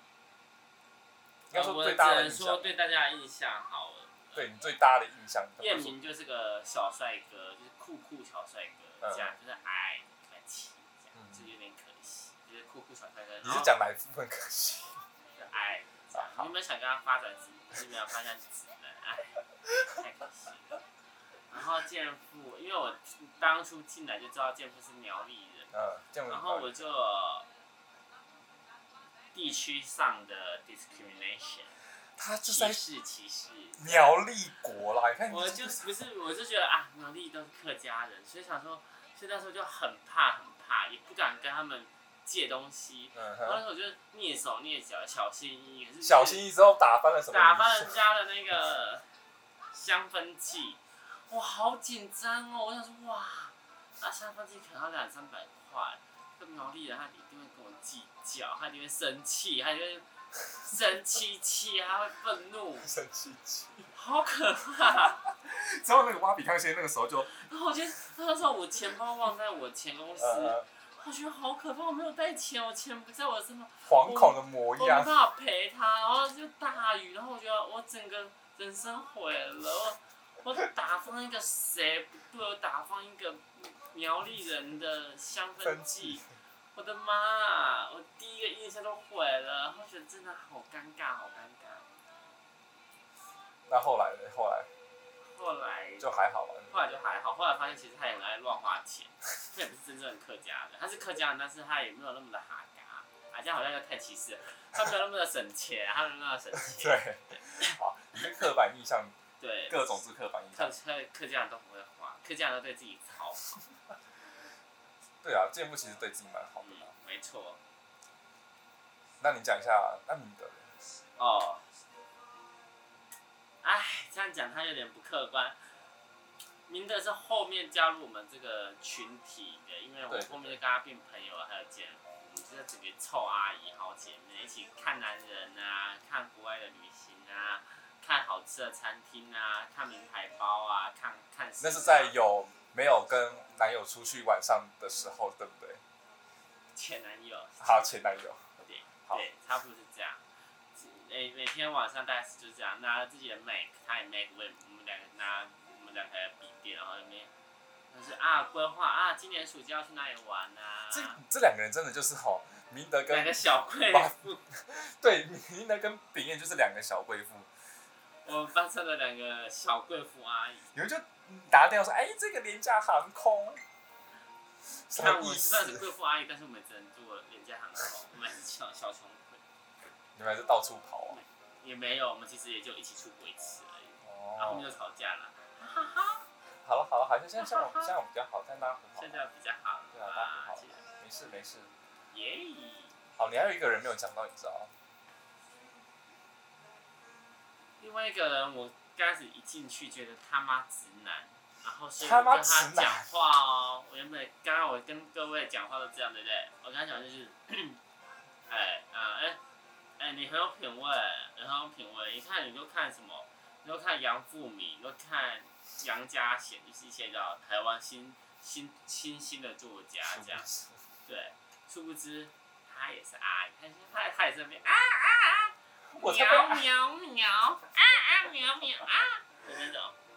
应该呃说我对只大家的能印说象，对大家的印象好了。对你最大的印象。叶明就是个小帅哥，就是酷酷小帅哥，嗯这样就是矮一百七，这样嗯就有点可惜，就是酷酷小帅哥。你然是后讲哪一部分可惜？就矮，这样哎你有没有想跟他发展直，可是没有发展直男，哎，太可惜了。然后健父，因为我当初进来就知道健父是苗栗人， 嗯，这样然后我就地区上的 discrimination，他就歧在视歧视。苗栗国啦，你看你我就是不是，我就觉得啊，苗栗都是客家人，所以想说，所以那时候就很怕很怕，也不敢跟他们借东西。嗯然后那哼，时候就蹑手蹑脚，小心翼翼，可是就是小心翼翼之后打翻了什么？打翻人家的那个香氛剂，哇，好紧张哦！我想说，哇，那香氛剂可能要两三百块，这苗栗人他一定会跟我计较，他一定会生气，他一定会生气气，他会愤怒，生气气。好可怕！ 之后那个挖比康先生那个时候就，然后我就那时候我钱包忘在我前公司，呃，我觉得好可怕，我没有带钱，我钱不在我身上。惶恐的模我没办样。法陪他，然后就大雨，然后我觉得我整个人生毁了，我我打翻一个谁，不如打翻一个苗栗人的香氛分剂剂。我的妈啊！我第一个印象都毁了，然后觉得真的好尴尬，好尴尬。那后来呢？后来后来就还好吧。后来就还好，后来发现其实他也很爱乱花钱，他也不是真正的客家人，他是客家人，但是他也没有那么的哈嘎，啊，这样好像又太歧视了，他没有那么的省钱，他没有那么的省钱，对，好，你是刻板印象，对，各种是刻板印象。客客客家人都不会花，客家人都对自己超好，对啊，健步其实对自己蛮好嗯的啦。，没错，那你讲一下，那你的哦，哎，这样讲他有点不客观。明德是后面加入我们这个群体的，因为我对对后面就跟他变朋友了，还有姐，我们就是整个臭阿姨好姐妹，一起看男人啊，看国外的旅行啊，看好吃的餐厅啊，看名牌包啊，看看书啊。那是在有没有跟男友出去晚上的时候，对不对？前男友，好，前男友。对好对，差不多是这样。每每天晚上大概是就这样，拿着自己的 Mac，他也 Mac，我也我们两个拿我们两个的笔电，然后那边就是啊规划啊，今年暑假要去哪里玩啊？这这两个人真的就是吼，明德两个跟小贵哇妇，对明德跟炳彦就是两个小贵妇，我们班上的两个小贵妇阿姨，你们就打电话说，哎，这个廉价航空，什看么我意们虽然是思？贵妇阿姨，但是我们只能做廉价航空，我们还是小小穷鬼，你们还是到处跑啊？也没有，我们其实也就一起出国一次而已，然后后哦面，就吵架了，好了好了，好像现在 像我像我比较好，但大家很好现，在比较好了对啊大家吧很好其实没事没事。耶。好，你还有一个人没有讲到，你知道吗？另外一个人，我刚开始一进去觉得他妈直男，然后所以他我妈跟他直男讲话哦，我原本刚刚我跟各位讲话都这样，对不对？我跟他讲就是 哎啊哎哎，你很有品味，你很有品味，你看你都看什么？你都看杨富敏，你都看杨家贤，就是一些叫台湾新新新兴的作家这样。对，殊不知他也是阿姨，他是他他也是那边啊啊啊，我才喵不喵喵啊啊喵喵啊的那种